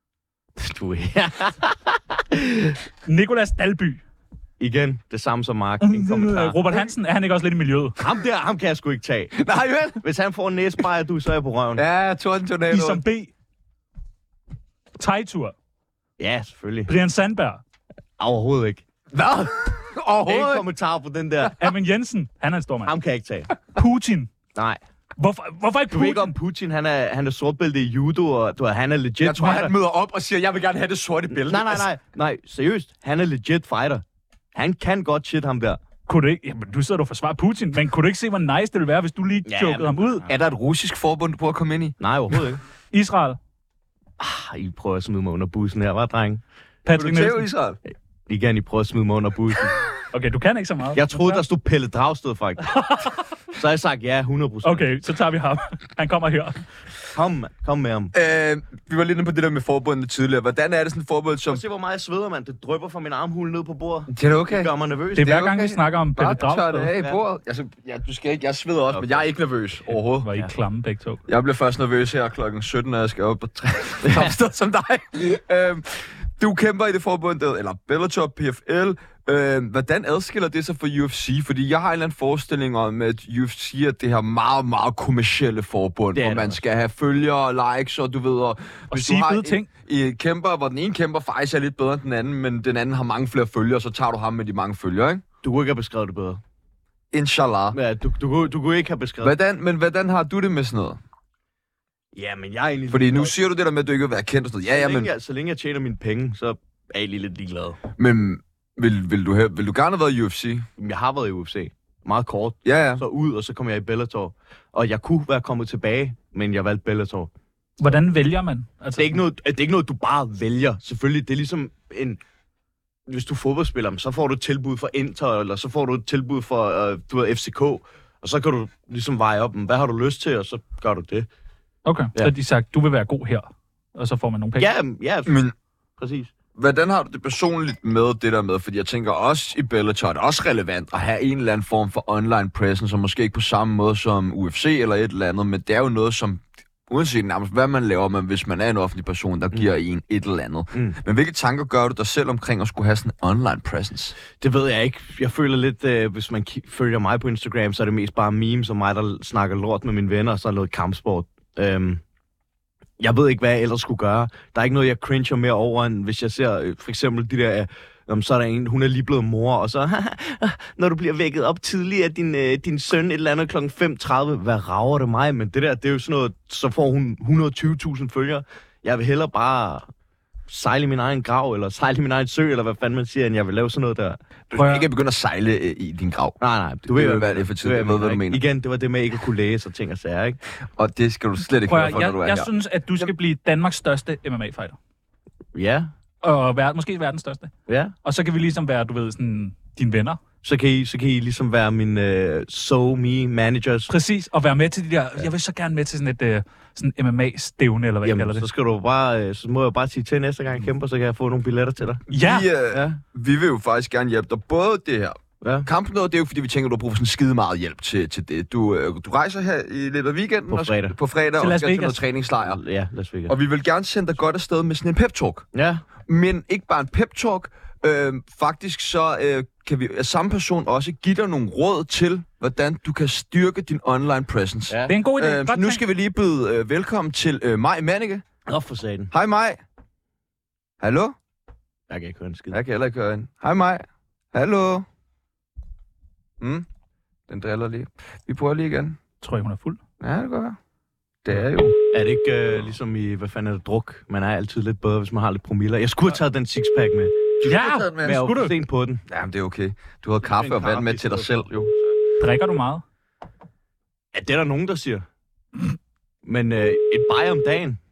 du er Nikolas Dalby. Mm, Igen, det samme som Mark. Ingen kommentar. Robert Hansen, er han ikke også lidt i miljøet? Ham der, ham kan jeg sgu ikke tage. Nej, vel? Hvis han får en næsbrejer, du, så er jeg på røven. Ja, Ja, torden tornado. Isam Ligesom B. Tejtur. ja selvfølgelig. Brian Sandberg. Overhovedet ikke. Hvad? Ingen Overhovedet. kommentar på den der. Erwin Jensen. Han er en stor mand. Ham kan jeg ikke tage. Putin. Nej. Hvorfor, hvorfor ikke Du ved ikke Putin? om Putin, han er, han er sortbælte i judo, og du, ved, han er legit Jeg tror, fighter. han møder op og siger, jeg vil gerne have det sorte bælte. Nej, nej, nej, nej, seriøst. Han er legit fighter. Han kan godt shit, ham der. Kunne du ikke... Jamen, du sidder du og forsvarer Putin, men kunne du ikke se, hvor nice det ville være, hvis du lige Ja, ja, jokede ham men- ud? Altså, Er der et russisk forbund, du prøver at komme ind i? Nej, overhovedet ikke. Israel. Ah, I prøver at smide mig under bussen her, var dreng? Vil Patrick du tæve Nielsen. Israel? Igen, I prøver at smide mig under bussen. Okay, du kan ikke så meget. Jeg troede, der stod Pelle Dragsted, faktisk. Så har jeg sagt ja, 100%. Okay, så tager vi ham. Han kommer her. Kom, mand. kom med ham. Øh, vi var lidt inde på det der med forbundet tidligere. Hvordan er det sådan et forbund, som... Prøv at se, hvor meget jeg sveder, mand. Det drøber fra min armhule ned på bordet. Det er da okay. Det gør mig nervøs. Det er hver okay. gang, vi snakker om Pelle Bare tør Dragsted. det af i bordet. Altså, ja, du skal ikke. Jeg sveder også, okay. men jeg er ikke nervøs overhovedet. Var I klamme begge to? Jeg bliver først nervøs her klokken 17, når jeg skal op og træne sted som dig. øhm, du kæmper i det forbundet, eller Bellator, PFL. Øhm, hvordan adskiller det sig fra UFC? Fordi jeg har en eller anden forestilling om, at UFC er det her meget, meget kommercielle forbund, Det er hvor det man også. skal have følgere og likes, og du ved... Og, og sige fede ting. I kæmper, hvor den ene kæmper faktisk er lidt bedre end den anden, men den anden har mange flere følgere, så tager du ham med de mange følgere, ikke? Du kunne ikke have beskrevet det bedre. Inshallah. Ja, du, du, kunne, du kunne ikke have beskrevet det. Hvordan, men hvordan har du det med sådan noget? Ja, men jeg er egentlig... Fordi nu siger du det der med, at du ikke vil være kendt og sådan noget. Ja, så, ja, længe men... jeg, så længe jeg tjener mine penge, så er jeg lige lidt ligeglad. Men vil, vil, du have, vil du gerne have været i UFC? Jamen, Jeg har været i UFC. Meget kort. Ja, ja. Så ud, og så kom jeg i Bellator. Og jeg kunne være kommet tilbage, men jeg valgte Bellator. Hvordan vælger man? Altså, Det er ikke noget, det er ikke noget du bare vælger. Selvfølgelig, det er ligesom en... Hvis du er fodboldspiller, så får du et tilbud fra Inter, eller så får du et tilbud fra øh, du ved, FCK. Og så kan du ligesom veje op, hvad har du lyst til, og så gør du det. Okay, ja. så Ja. har de sagt, du vil være god her. og så får man nogle penge. Ja, ja, Men præcis. hvordan har du det personligt med det der med? Fordi jeg tænker også i Bellator er det også relevant at have en eller anden form for online presence, som måske ikke på samme måde som UFC eller et eller andet, men det er jo noget, som uanset nærmest hvad man laver, men hvis man er en offentlig person, Mm. der giver en et eller andet. Mm. Men hvilke tanker gør du dig selv omkring at skulle have sådan en online presence? Det ved jeg ikke. Jeg føler lidt, øh, hvis man ki- følger mig på Instagram, så er det mest bare memes og mig, der l- snakker lort med mine venner, og så er noget kampsport. Øhm, jeg ved ikke, hvad jeg ellers skulle gøre. Der er ikke noget, jeg cringer mere over, end hvis jeg ser øh, for eksempel de der... Øh, om så er der en, hun er lige blevet mor, og så, når du bliver vækket op tidligt af din, øh, din søn et eller andet kl. 5.30, hvad rager det mig? Men det der, det er jo sådan noget, så får hun 120.000 følgere. Jeg vil hellere bare sejle i min egen grav, eller sejle i min egen sø, eller hvad fanden man siger, end jeg vil lave sådan noget der. Du Prøv skal at- ikke begynde at sejle øh, i din grav. Nej, nej. Du ved, hvad hvad det er for tid. Jeg ved, hvad du mener. Igen, det var det med ikke at kunne læse og ting og sager, ikke? Og det skal du slet ikke Prøv høre at, for, når jeg, du er jeg, her. synes, at du skal blive Danmarks største MMA-fighter. Ja, Og vær, måske verdens største. ja. Og så kan vi ligesom være, du ved, sådan dine venner. Så kan I, så kan I ligesom være min uh, so-me managers. Præcis, og være med til de der... Jeg vil så gerne med til sådan et øh, sådan MMA-stævne, eller hvad Jamen, Jamen, kalder så det. skal du bare, øh, så må jeg bare sige til næste gang jeg kæmper, så kan jeg få nogle billetter til dig. Ja, Vi, øh, Ja. vi vil jo faktisk gerne hjælpe dig. Både det her Ja. kampen noget, det er jo fordi, vi tænker, du har brug for sådan skide meget hjælp til, til det. Du, øh, du rejser her i løbet af weekenden. På og skal- fredag. på fredag Til og Las skal til Vegas. noget træningslejr. Ja, Las Vegas. Og vi vil gerne sende dig godt afsted med sådan en pep-talk. Ja, Men ikke bare en pep-talk. Øh, faktisk så øh, kan vi af samme person også give dig nogle råd til, hvordan du kan styrke din online presence. Ja. det er en god idé. Øh, så Godt nu tænkt. skal vi lige byde øh, velkommen til øh, Maj Manneke. op for satan. Hej Maj. Hallo? Jeg kan ikke høre en skid. Jeg kan heller ikke høre hende. Hej mig. Hallo. Mm. Den driller lige. Vi prøver lige igen. Tror jeg, hun er fuld. Ja, det kan godt være. Det er jo. Er det ikke uh, ligesom i, hvad fanden er det, druk? Man er altid lidt bedre, hvis man har lidt promiller. Jeg skulle have taget den sixpack med, Ja, men jeg var skulle for du? sent på den. Jamen, det er okay. Du havde kaffe og vand med til dig selv, jo. Drikker du meget? Ja, det er der nogen, der siger. Men øh, et bajer om dagen,